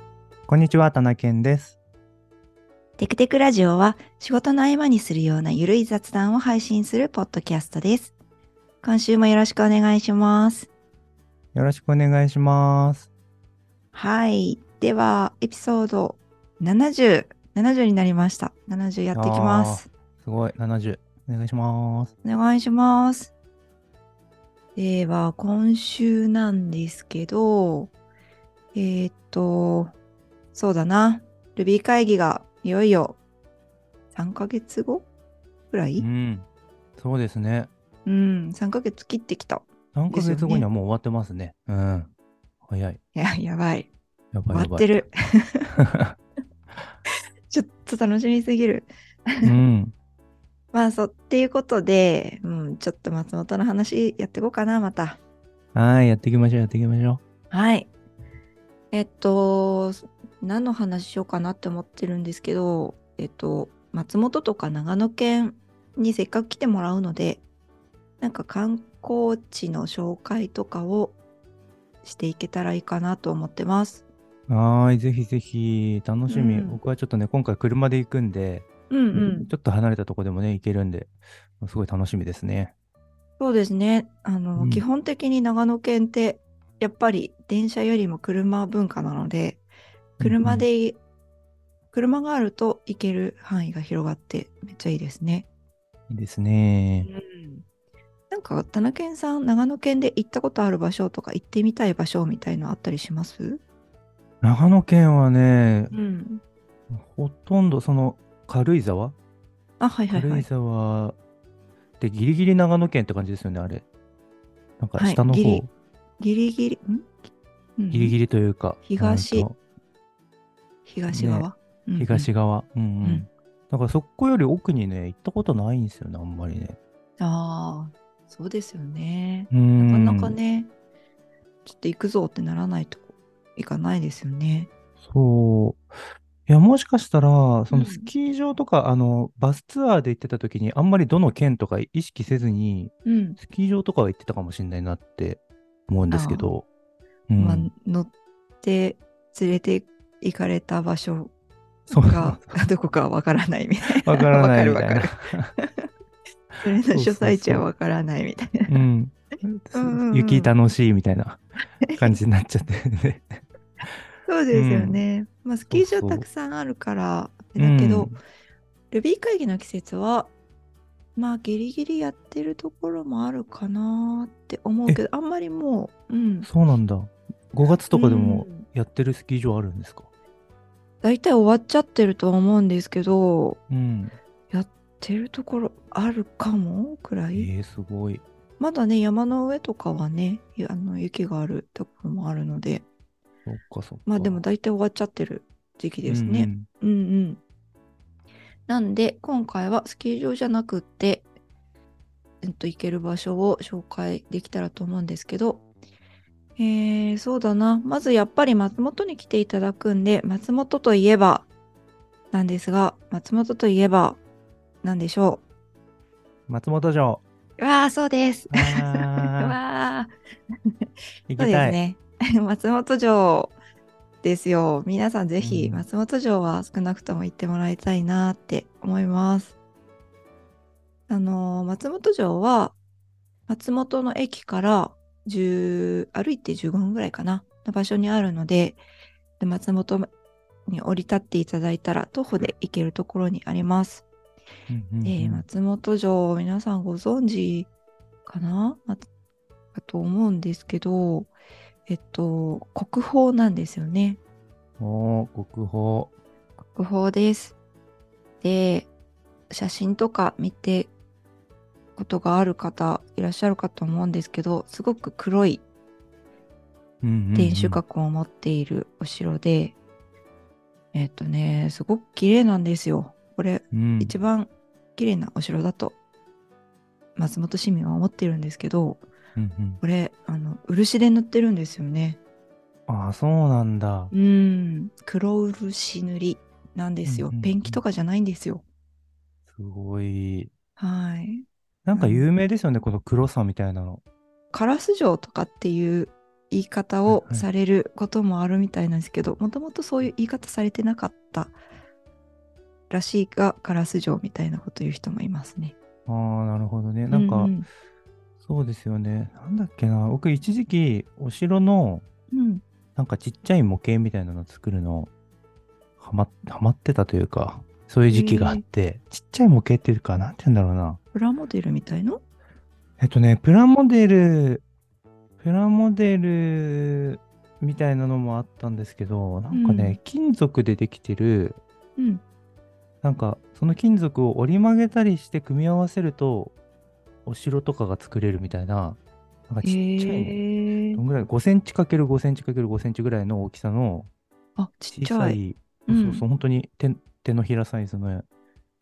こんにちは、田中健です。テクテクラジオは仕事の合間にするようなゆるい雑談を配信するポッドキャストです。今週もよろしくお願いします。よろしくお願いします。はい。では、エピソード70、70になりました。70やっていきます。すごい、70。お願いします。お願いします。では、今週なんですけど、えーっと、そうだな。Ruby 会議がいよいよ3ヶ月後ぐらういん。そうですね。うん、3ヶ月切ってきた。 3ヶですよね月後にはもう終わってますね。うん。早い。いや、やばい。やばいやばい。終わってる。 ちょっと楽しみすぎる。うん。まあ、そう、っていうことで、うん、ちょっと松本の話やっていこうかな、また。はい、やっていきましょう、やっていきましょはい。えっと、何の話しようかなって思ってるんですけど、えっと、松本とか長野県にせっかく来てもらうので、なんか観光地の紹介とかをしていけたらいいかなと思ってます。う。はーい、ぜひぜひ、楽しみ。うん僕はちょっとね、今回車で行くんで、うんうん。ちょっと離れたとこでもね、行けるんで、すごい楽しみですね。そうですね。あの、うん基本的に長野県って、やっぱり電車よりも車文化なので、車でい、車があると行ける範囲が広がってめっちゃいいですね。いいですね。なんか、田中健さん、長野県で行ったことある場所とか行ってみたい場所みたいのあったりします長野県はね、うん。ほとんどその、軽井沢あ、はいはいは軽井い。沢でギリギリ長野県って感じですよねあれなんかはい下の方、ギギリリギリギリ、んうんギリというか東うんと東側、うんうん東側うんうん、うんだからそこより奥にね行ったことないんですよねあんまりねああ、そうですよね。ななかなかね、ちょっと行くぞってならないと行かないですよね。そういやもしかしたらそうのんスキー場とか、あのバスツアーで行ってた時にあんまりどの県とか意識せずにうん。スキー場とかは行ってたかもしれないなって思うんですけど、うんまあ、乗って連れて行かれた場所そうがどこかわからないみたいな。 わからないみわたかいるわなかる。それのそうそうそ主う催地はわからないみたいな。うんうんうん雪楽しいみたいな感じになっちゃってね。そうですよね。まあスキー場そうそたうくさんあるからあれだけど、うんルビー会議の季節はまあギリギリやってるところもあるかなって思うけどあんまりもう、うん、そうなんだ。5月とかでもうんやってるスキー場あるんですか大体終わっちゃってるとは思うんですけどうん。やってるところあるかもくらえい、ー、すごい。まだね山の上とかはねいあの雪があるところもあるのでそっかそっか。まあでも大体終わっちゃってる時期ですね。うんうん。なんで、今回はスキー場じゃなくって、えっと、行ける場所を紹介できたらと思うんですけど、えー、そうだな。まずやっぱり松本に来ていただくんで、松本といえば、なんですが、松本といえば、なんでしょ松本城。う。うわあ、そうです。う あわあ、ーそう行きたでい。すね。 松本城ですよ。皆さんぜひ、うん松本城は少なくとも行ってもらいたいなって思います。あのー、松本城は、松本の駅から10、歩いて15分ぐらいかな、の場所にあるので、で松本に降り立っていただいたら、徒歩で行けるところにあります。うんうんうんえー松本城、皆さんご存知かなまだと思うんですけど、えっと、国宝なんですよね。おー国宝。国宝です。で、写真とか見てことがある方いらっしゃるかと思うんですけど、すごく黒いうんうんうん天守閣を持っているお城で、えっとね、すごく綺麗なんですよ。これ、うん一番綺麗なお城だと松本市民は思ってるんですけどうんうんこれあの漆で塗ってるんですよねああ、そうなんだ。うん黒漆塗りなんですよ、うんうんうんペンキとかじゃないんですよすごい。はいなんか有名ですよね、この黒さみたいなの。烏城とかっていう言い方をされることもあるみたいなんですけど、もともとそういう言い方されてなかったらしいが、カラス城みたいなこと言う人もいますね。ああ、なるほどね。なんか、うんそうですよね。なんだっけな。僕、一時期、お城の、うん、うんなんかちっちゃい模型みたいなの作るの、はま、はまってたというか、そういう時期があって、ちっちゃい模型っていうか、なんて言うんだろうな。プラモデルみたいのえっとね、プラモデル、プラモデルみたいなのもあったんですけど、なんかね、うん金属でできてる、うん。なんかその金属を折り曲げたりして組み合わせると、お城とかが作れるみたいな、なんかちっへちゃい、ねえどんぐらい ?5 センチ ×5 センチ ×5 センチぐらいの大きさのあ、ちっ小ちゃさい。い、うそうそう、ん本当に手手のひらサイズの